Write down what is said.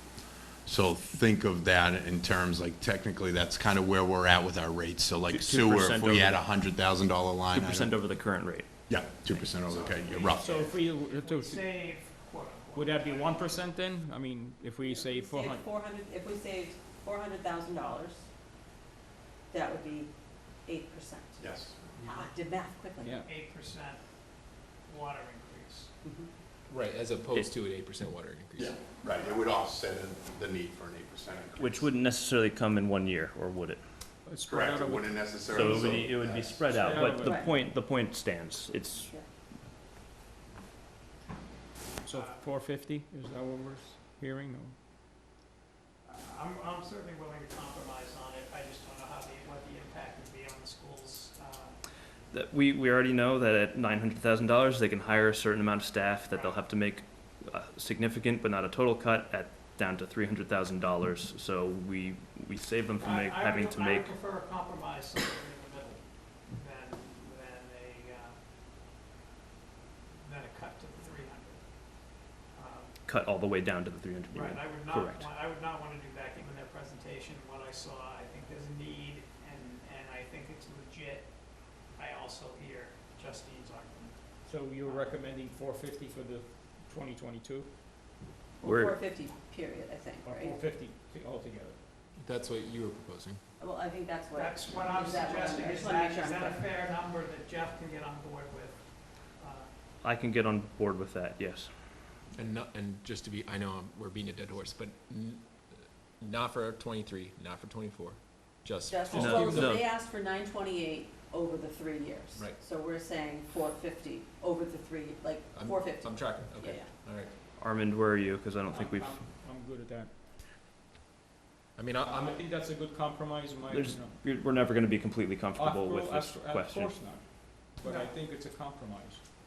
So think of that in terms, like technically, that's kind of where we're at with our rates. So like sewer, if 2% we had a over- hundred thousand dollar line. Two item- percent over the current rate. Yeah, two percent over, okay, you're rough. So if we, were Would to- save, quote unquote. would that be one percent then? I mean, if we say four hundred, Four hundred, if we saved four hundred thousand dollars, that would be eight percent. Ah, Yes. I did math quickly. yeah. Eight percent water increase. Mhm. Right, as opposed to an eight percent water increase. Yeah, right, it would offset the need for an eight percent increase. Which wouldn't necessarily come in one year, or would it? it's spread Correct, out it over- wouldn't So necessarily. it would, be- it would be spread out, Spread out but the over- point, the point stands. It's So four fifty, is that what we're s- hearing? or- I'm, I'm certainly willing to compromise on it, I just don't know how the, what the impact would be on the schools. uh, that we, we already know that at nine hundred thousand dollars, they can hire a certain amount of staff that they'll have to make a significant but not a total cut at down to three hundred thousand dollars. So we we save them from I- make, I having would- to make. I would prefer a compromise somewhere in the middle than, than a, uh, than a cut to the three hundred. Um, cut all the way down to the 300 Right, million. I would not, Correct. wa- I would not want to do that, given their presentation, what I saw, I think there's a need, and, and I think it's legit. I also hear Justine's argument. So you're recommending four fifty for the twenty twenty-two, Or We're- four fifty, period, I think, or right? four fifty altogether? That's what you were proposing. Well, I think that's what. That's what I'm is that what I'm- suggesting, I is just wanna make that, sure is I'm that a clear. fair number that Jeff can get on board with? Uh, I can get on board with that, yes. And not, and just to be, I know I'm- we're beating a dead horse, but n- not for twenty-three, not for twenty-four, just. Just, No, well, no. so they asked for nine twenty-eight over the three years. Right. So we're saying four fifty over the three, like, I'm- four fifty, I'm tracking, yeah, okay, yeah. all right. Armand, where are you? Because I don't think I'm- we've, I'm I'm good at that. I mean, I- I'm, I think that's a good compromise, in my, you There's know. we're we're never going to be completely comfortable Of with course- this of- of question. course not. But I No. think it's a compromise.